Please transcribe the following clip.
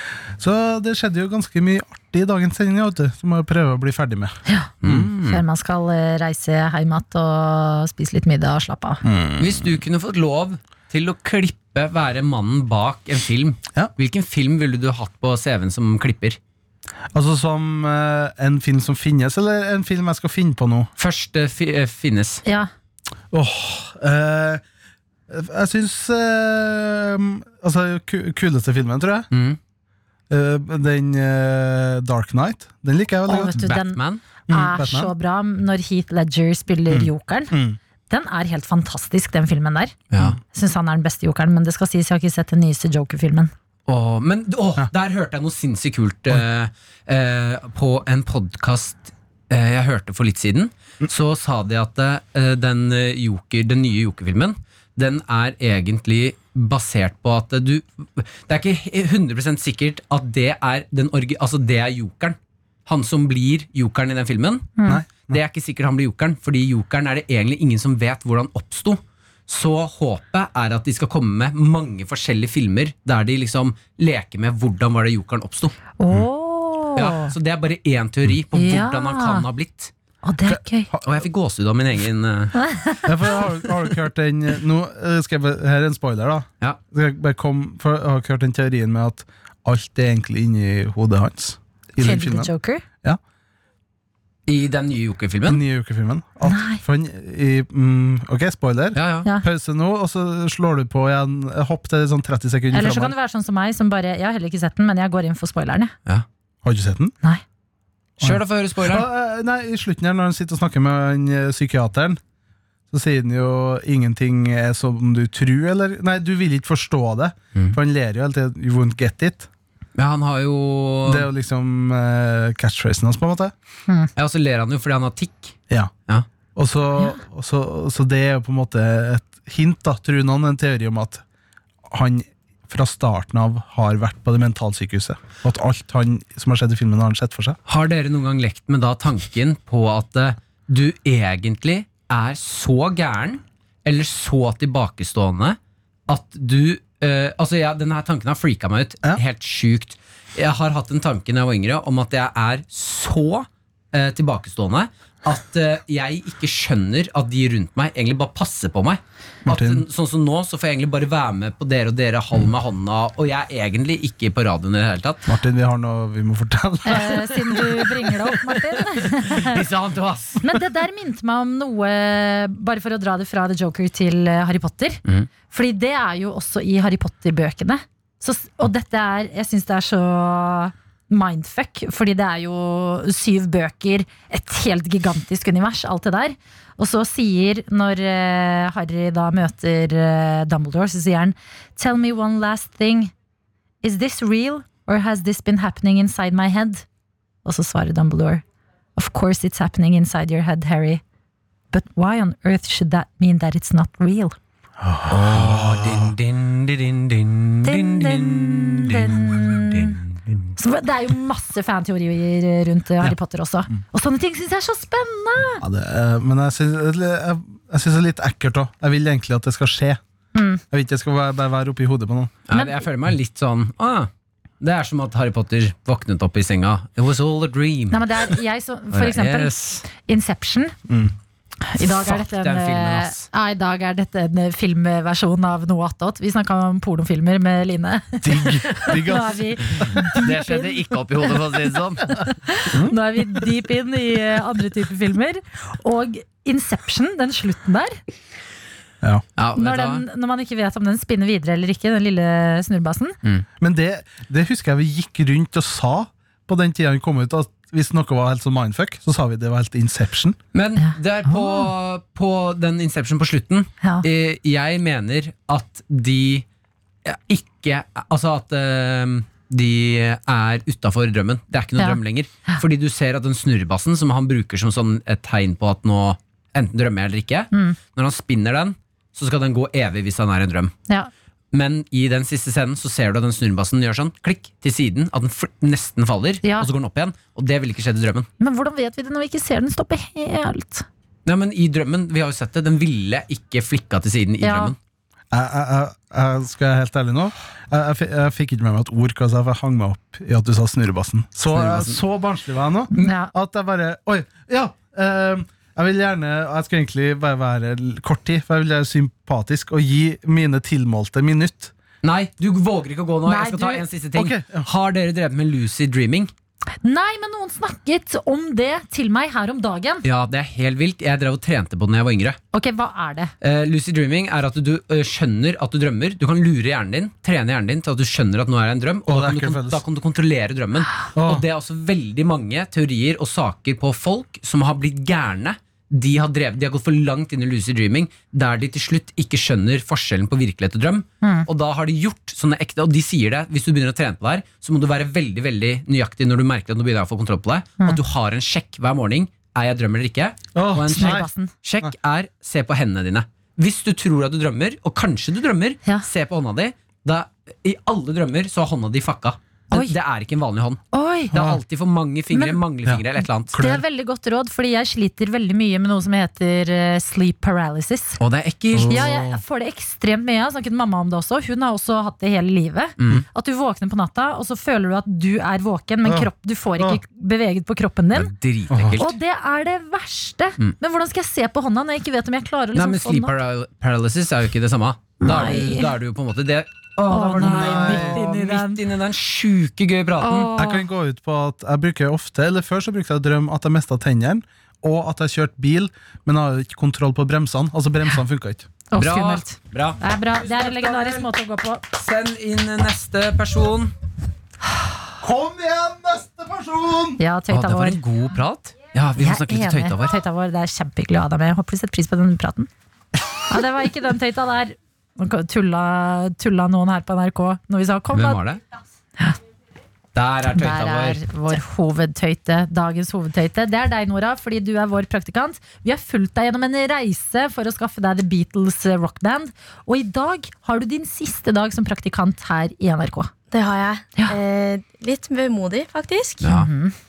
Så det skjedde jo ganske mye artig i dagens sending, ja, vet du, som jeg prøver å bli ferdig med. Mm. Før man skal eh, reise hjem igjen og spise litt middag og slappe Mm. av. Hvis du kunne fått lov til å klippe, være mannen bak en film, Ja. hvilken film ville du hatt på CV-en som klipper? Altså som eh, en film som finnes, eller en film jeg skal finne på nå. Først eh, fi, eh, finnes. Ja, Åh, eh, jeg syns eh, Altså, ku- kuleste filmen, tror jeg. Mm. Eh, den eh, Dark Knight. Den liker jeg veldig Å, godt. vet du, den- Batman. Mm, er Batman. så bra når Heath Ledger spiller jokeren. Mm. Den er helt fantastisk, den filmen der. Ja. Jeg Syns han er den beste jokeren, men det skal sies jeg har ikke sett den nyeste Joker-filmen. Åh, men åh, der hørte jeg noe sinnssykt kult eh, eh, på en podkast eh, jeg hørte for litt siden. Så sa de at eh, den, eh, Joker, den nye Joker-filmen den er egentlig basert på at du Det er ikke he- 100 sikkert at det er, den orgi, altså det er jokeren. han som blir jokeren i den filmen. Mm. Nei. Det er ikke sikkert han blir jokeren, fordi jokeren er det egentlig ingen som vet hvordan oppsto. Så håpet er at de skal komme med mange forskjellige filmer der de liksom leker med hvordan var det jokeren oppsto. Mm. Åh. Ja, så det er bare én teori på Ja. hvordan han kan ha blitt. Å, det er gøy. Og jeg fikk gåsehud av min egen eh, Ja, for har, har du ikke hørt den eh, Nå eh, skal jeg bare, Her er en spoiler, da. Ja. Skal jeg bare komme- for jeg har ikke hørt den teorien med at alt er egentlig inni hodet hans. I den Kjenner du filmen. Joker? I den nye Den Joker-filmen. nye ukefilmen. At, Nei. for han i, mm, ok, spoiler. Ja, ja. Ja. Pause nå, og så slår du på igjen. Hopp til sånn 30 sekunder Eller så kan framover. du være sånn som meg, som bare Jeg har heller ikke sett den, men jeg går inn for spoileren, jeg. Har du ikke sett den? Nei. Kjør, da, få høre spoileren. Ah, eh, nei, I slutten her, når han sitter og snakker med han, eh, psykiateren, så sier han jo 'ingenting er som du tror', eller Nei, du vil ikke forstå det, Mm. for han ler jo hele tiden. 'You won't get it'. Ja, han har jo Det er jo liksom eh, catchphrasen hans, på en måte. Ja, og så ler han jo fordi han har tikk. Ja. Ja. Og så, og så, så det er jo på en måte et hint, da, tror noen, en teori om at han fra starten av har vært på det mentalsykehuset. Og at alt han som har skjedd i filmen, har han sett for seg. Har dere noen gang lekt med da tanken på at eh, du egentlig er så gæren, eller så tilbakestående, at du eh, Altså, jeg, denne her tanken har freaka meg ut. Ja. Helt sjukt. Jeg har hatt en tanke da jeg var yngre om at jeg er så eh, tilbakestående at eh, jeg ikke skjønner at de rundt meg egentlig bare passer på meg. At, Martin. sånn som nå, så får jeg egentlig bare være med på dere og dere, halv med hånda, og jeg er egentlig ikke på radioen i det hele tatt. Martin, vi har noe vi må fortelle. Eh, siden du bringer det opp, Martin. Ikke sant, ass? Men det der minte meg om noe, bare for å dra det fra The Joker til eh, Harry Potter. Mhm. Fordi det er jo også i Harry Potter-bøkene. Så s- Og dette er Jeg syns det er så mindfuck, fordi det er jo syv bøker, et helt gigantisk univers, alt det der. Og så sier, når eh, Harry da møter eh, Dumbledore, så sier han Tell me one last thing. Is this real, or has this been happening inside my head? Og så svarer Dumbledore Of course it's happening inside your head, Harry. But why on earth should that mean that it's not real? Din, din, di, din, din, din, Din, din, din, din, din. din, din. Så det er jo masse fanteorier rundt eh, Harry Potter også. Og sånne ting syns jeg er så spennende! Ja, det, eh, men jeg syns jeg, jeg synes det er litt ekkelt òg. Jeg vil egentlig at det skal skje. Jeg vil ikke det skal være- bare være oppi hodet på noen. Ja, Jeg føler meg litt sånn ah, Det er som at Harry Potter våknet opp i senga. It was all a dream. Nei, men det er jeg som, for eksempel Yes. Inception. I dag, Fuck er dette den en, filmen, eh, ass. ja, I dag er dette en eh, filmversjon av noe attåt. Vi snakka om pornofilmer med Line. Digg, digg Nå er ass. vi Det skjedde ikke oppi hodet, for å si det sånn. Nå er vi deep in i eh, andre typer filmer. Og Inception, den slutten der. Ja. Ja, Når, vet du den, hva? når man ikke vet om den spinner videre eller ikke, den lille snurrebassen. Mm. Men det, det husker jeg vi gikk rundt og sa på den tida han kom ut, at hvis noe var helt sånn mindfuck, så sa vi det var helt Inception. Men der på, Ah. på den Inception på slutten Ja. eh, Jeg mener at de eh, ikke Altså at eh, de er utafor drømmen. Det er ikke noen Ja. drøm lenger. Fordi du ser at den snurrebassen som han bruker som sånn et tegn på at nå enten drømmer jeg eller ikke, Mm. når han spinner den, så skal den gå evig hvis han er en drøm. Ja. Men i den siste scenen så ser du at den snurrebassen gjør sånn klikk til siden, at den fl- nesten faller, Ja. og så går den opp igjen. Og det ville ikke skjedd i drømmen. Men hvordan vet vi det når vi ikke ser den stoppe helt? Nei, men i drømmen, vi har jo sett det, den ville ikke flikka til siden i Ja. drømmen. Jeg, jeg, jeg, jeg skal jeg helt ærlig nå jeg, jeg, fi- jeg fikk ikke med meg et ord hva jeg sa, for jeg hang meg opp i at du sa snurrebassen. Så, Snurrebassen. så barnslig var jeg nå. Mm. Ja. At jeg bare Oi, ja! ehm, jeg vil gjerne Jeg skal egentlig bare være l- kort tid, for jeg vil være sympatisk og gi mine tilmålte minutt. Nei, du våger ikke å gå nå. Nei, jeg skal du- ta en siste ting. Ok, ja. Har dere drevet med lucid dreaming? Nei, men noen snakket om det til meg her om dagen. Ja, det er helt vilt. Jeg drev og trente på det da jeg var yngre. Ok, hva er det? Eh, lucid dreaming er at du eh, skjønner at du drømmer. Du kan lure hjernen din, trene hjernen din til at du skjønner at nå er det en drøm. Og Å, da det er kan, du, ikke kon- felles. Ah. da kan du kontrollere drømmen. Og det er også veldig mange teorier og saker på folk som har blitt gærne. De har, drevet, de har gått for langt inn i lucid dreaming, der de til slutt ikke skjønner forskjellen på virkelighet og drøm. Og da har de gjort sånne ekte, og de sier det, hvis du begynner å trene på det her, så må du være veldig veldig nøyaktig når du merker at du begynner å få kontroll på deg. At du har en sjekk hver morgen. Er jeg drøm eller ikke? Åh, og en nei. sjekk Snurrebassen. Sjekk er se på hendene dine. Hvis du tror at du drømmer, og kanskje du drømmer, Ja. se på hånda di. Da, I alle drømmer så har hånda di fucka. Den Oi. Det er ikke en vanlig hånd. Oi, Det er alltid for mange fingre, Men- manglefingre eller et eller annet. det er veldig godt råd, fordi jeg sliter veldig mye med noe som heter eh, sleep paralysis. Å, det er ekkelt. Ja, jeg får det ekstremt mye. Jeg har snakket med mamma om det også. Hun har også hatt det hele livet. Mm. At du våkner på natta, og så føler du at du er våken, men Ja. kropp, du får ikke beveget på kroppen Det din. er dritekkelt. Og det er det verste! Men hvordan skal jeg se på hånda når jeg ikke vet om jeg klarer å Mm. Nei, liksom, men få sleep den opp? paral paralysis er jo ikke det samme. Da er, du, Nei. da er du jo på en måte det Å, da var det- nei, Nei, midt inni den. midt inni den sjuke gøye praten. Jeg kan gå ut på at jeg bruker ofte, eller før så brukte jeg å drømme at jeg mista tennene, og at jeg kjørte bil, men jeg har jo ikke kontroll på bremsene. Altså, bremsene funka ikke. Å, Bra. skummelt. bra. Det er bra. Det er en legendarisk måte å gå på. Send inn neste person. Kom igjen, neste person! Ja, Å, tøyta det var vår. en god prat. Ja, Vi må Jeg snakke litt er enig. tøyta vår. Tøyta vår. Det er kjempehyggelig å ha deg med. Jeg Håper du setter pris på den praten. Ja, det var ikke den tøyta der. Nå Tulla, tulla noen her på NRK når vi sa 'kom, Hvem da'. var det? Der er tøyta Der er vår. vår hovedtøyte. Dagens hovedtøyte. Det er deg, Nora, fordi du er vår praktikant. Vi har fulgt deg gjennom en reise for å skaffe deg The Beatles eh, rockband. Og i dag har du din siste dag som praktikant her i NRK. Det har jeg. Ja. Eh, litt vemodig, faktisk. Ja.